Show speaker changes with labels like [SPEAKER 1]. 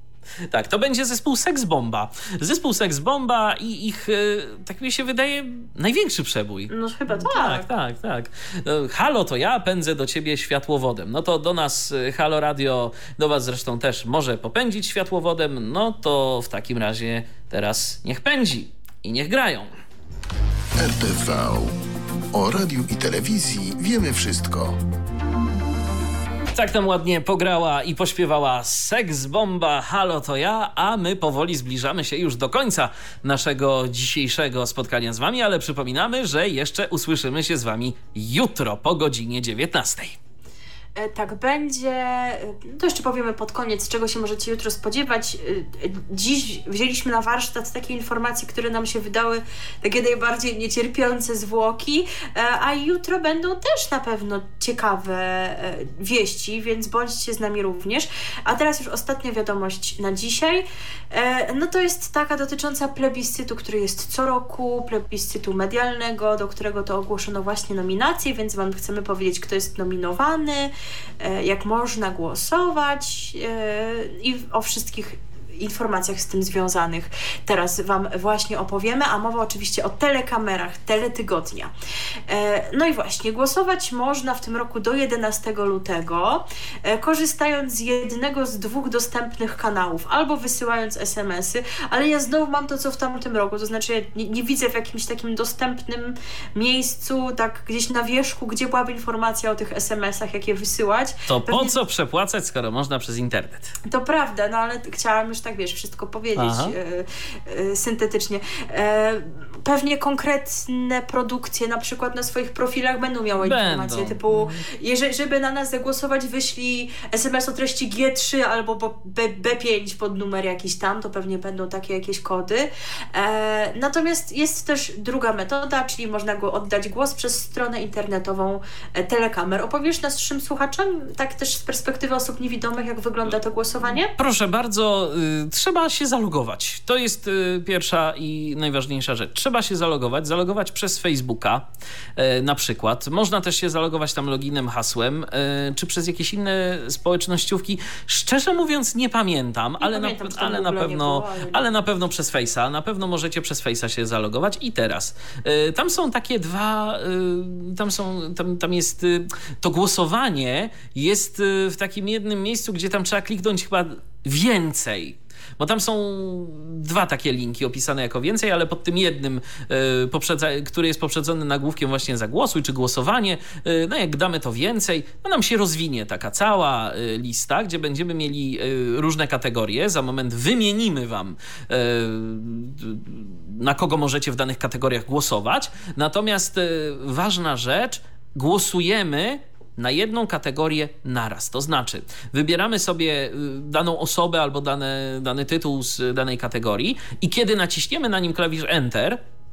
[SPEAKER 1] Tak, to będzie zespół Sex Bomba. Zespół Sex Bomba i ich, e, tak mi się wydaje, największy przebój.
[SPEAKER 2] No chyba tak.
[SPEAKER 1] Tak, tak, tak. No, halo, to ja pędzę do ciebie światłowodem. No to do nas e, Halo Radio, do was zresztą też może popędzić światłowodem. No to w takim razie teraz niech pędzi i niech grają.
[SPEAKER 3] RTV. O radiu i telewizji wiemy wszystko.
[SPEAKER 1] Tak tam ładnie pograła i pośpiewała Seks Bomba, Halo to ja, a my powoli zbliżamy się już do końca naszego dzisiejszego spotkania z wami, ale przypominamy, że jeszcze usłyszymy się z wami jutro po godzinie 19.
[SPEAKER 2] E, tak będzie. E, to jeszcze powiemy pod koniec, czego się możecie jutro spodziewać. E, dziś wzięliśmy na warsztat takie informacje, które nam się wydały takie najbardziej niecierpiące zwłoki, a jutro będą też na pewno ciekawe wieści, więc bądźcie z nami również. A teraz już ostatnia wiadomość na dzisiaj. No to jest taka dotycząca plebiscytu, który jest co roku, plebiscytu medialnego, do którego to ogłoszono właśnie nominacje, więc Wam chcemy powiedzieć, kto jest nominowany, jak można głosować e, i o wszystkich informacjach z tym związanych teraz Wam właśnie opowiemy, a mowa oczywiście o telekamerach Teletygodnia. E, no i właśnie, głosować można w tym roku do 11 lutego, e, korzystając z jednego z dwóch dostępnych kanałów, albo wysyłając SMS-y, ale ja znowu mam to, co w tamtym roku, to znaczy ja nie, nie widzę w jakimś takim dostępnym miejscu, tak gdzieś na wierzchu, gdzie byłaby informacja o tych SMS-ach, jak je wysyłać.
[SPEAKER 1] To Pewnie... po co przepłacać, skoro można przez internet?
[SPEAKER 2] To prawda, no ale chciałam już tak wiesz, wszystko powiedzieć e, e, syntetycznie. E, pewnie konkretne produkcje na przykład na swoich profilach będą miały będą. informacje typu, mhm. jeżeli, żeby na nas zagłosować, wyślij SMS o treści G3 albo B, B5 pod numer jakiś tam, to pewnie będą takie jakieś kody. Natomiast jest też druga metoda, czyli można go oddać głos przez stronę internetową telekamer. Opowiesz naszym słuchaczom, tak też z perspektywy osób niewidomych, jak wygląda to głosowanie?
[SPEAKER 1] Proszę bardzo, y, trzeba się zalogować. To jest y, pierwsza i najważniejsza rzecz. Trzeba się zalogować, zalogować przez Facebooka y, na przykład. Można też się zalogować tam loginem, hasłem, y, czy przez jakieś inne społecznościówki. Szczerze mówiąc nie pamiętam, nie ale, pamiętam, na, ale na pewno było, ale... na pewno przez Face'a. Na pewno możecie przez Face'a się zalogować i teraz. Y, tam są takie dwa, y, tam są, tam, tam jest y, to głosowanie jest w takim jednym miejscu, gdzie tam trzeba kliknąć chyba więcej bo tam są dwa takie linki opisane jako więcej, ale pod tym jednym, e, który jest poprzedzony nagłówkiem właśnie zagłosuj czy głosowanie, e, no jak damy to więcej, no nam się rozwinie taka cała e, lista, gdzie będziemy mieli różne kategorie. Za moment wymienimy wam na kogo możecie w danych kategoriach głosować. Natomiast ważna rzecz, głosujemy na jedną kategorię naraz. To znaczy, wybieramy sobie y, daną osobę albo dane, dany tytuł z danej kategorii i kiedy naciśniemy na nim klawisz Enter,